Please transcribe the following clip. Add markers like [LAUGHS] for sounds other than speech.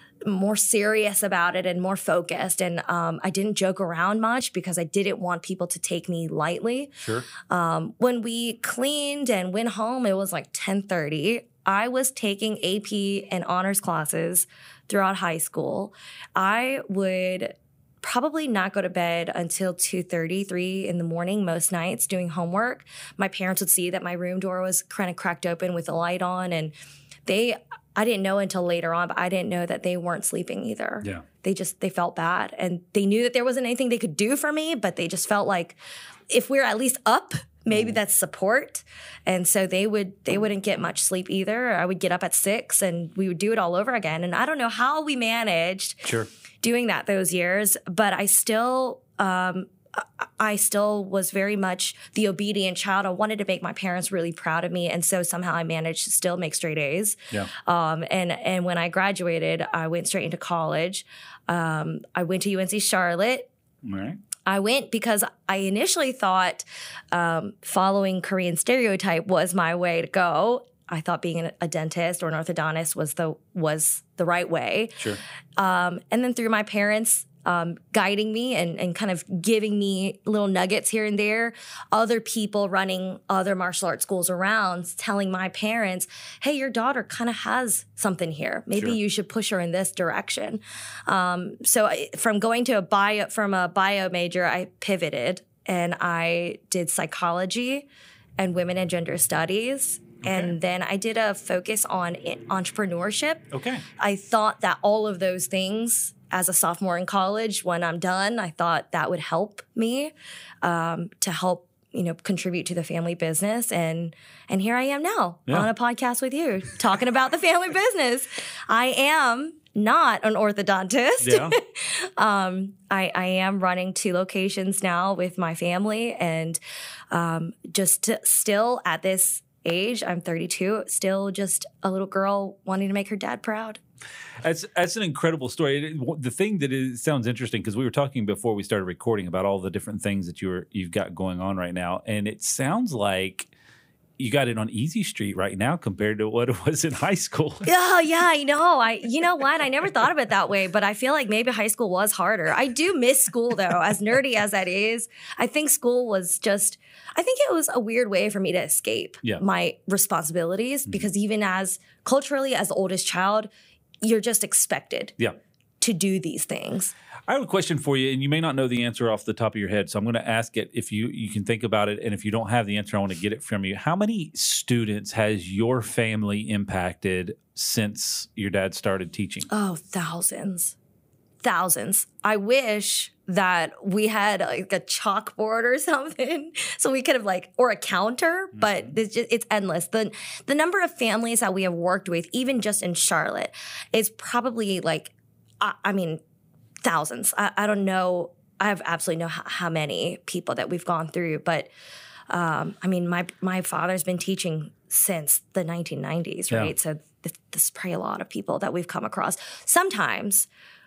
more serious about it and more focused. And um, I didn't joke around much because I didn't want people to take me lightly. Sure. Um, when we cleaned and went home, it was like 1030. I was taking AP and honors classes throughout high school. I would probably not go to bed until 2.30 3 in the morning most nights doing homework my parents would see that my room door was kind of cracked open with the light on and they i didn't know until later on but i didn't know that they weren't sleeping either Yeah. they just they felt bad and they knew that there wasn't anything they could do for me but they just felt like if we're at least up maybe that's support and so they would they wouldn't get much sleep either i would get up at six and we would do it all over again and i don't know how we managed Sure. doing that those years but i still um I- still was very much the obedient child. I wanted to make my parents really proud of me, and so somehow I managed to still make straight A's. Yeah. Um, and and when I graduated, I went straight into college. Um, I went to UNC Charlotte. Right. I went because I initially thought um, following Korean stereotype was my way to go. I thought being an- a dentist or an orthodontist was the was the right way. Sure. Um, and then through my parents um, guiding me and, and kind of giving me little nuggets here and there, other people running other martial arts schools around telling my parents, hey, your daughter kind of has something here. Maybe Sure. you should push her in this direction. Um, so I, from going to a bio, from a bio major, I pivoted and I did psychology and women and gender studies. And then I did a focus on entrepreneurship. Okay. I thought that all of those things as a sophomore in college, when I'm done, I thought that would help me um, to help you know contribute to the family business and and here I am now Yeah. on a podcast with you talking about the family [LAUGHS] business. I am not an orthodontist. Yeah. [LAUGHS] um, I, I am running two locations now with my family and um, just to, still at this age, I'm 32, still just a little girl wanting to make her dad proud. That's that's an incredible story. It- The thing that is, sounds interesting because we were talking before we started recording about all the different things that you're you've got going on right now, and it sounds like you got it on easy street right now compared to what it was in high school. [LAUGHS] Oh yeah, I know. I you know what? I never thought of it that way, but I feel like maybe high school was harder. I do miss school though, as nerdy as that is. I think school was just I think it was a weird way for me to escape Yeah. my responsibilities mm-hmm. because even as culturally as the oldest child, you're just expected yeah. to do these things. I have a question for you, and you may not know the answer off the top of your head, so I'm going to ask it. If you you can think about it, and if you don't have the answer, I want to get it from you. How many students has your family impacted since your dad started teaching? Oh, thousands. Thousands. I wish that we had like a chalkboard or [LAUGHS] something. So we could have like or a counter but it's just it's endless. The the number of families that we have worked with even just in charlotte is probably like i, I mean thousands. I, I don't know i have absolutely no how, how many people that we've gone through but um, i mean my my father's been teaching since the 1990s Yeah. right? So th- this is probably a lot of people that we've come across. Sometimes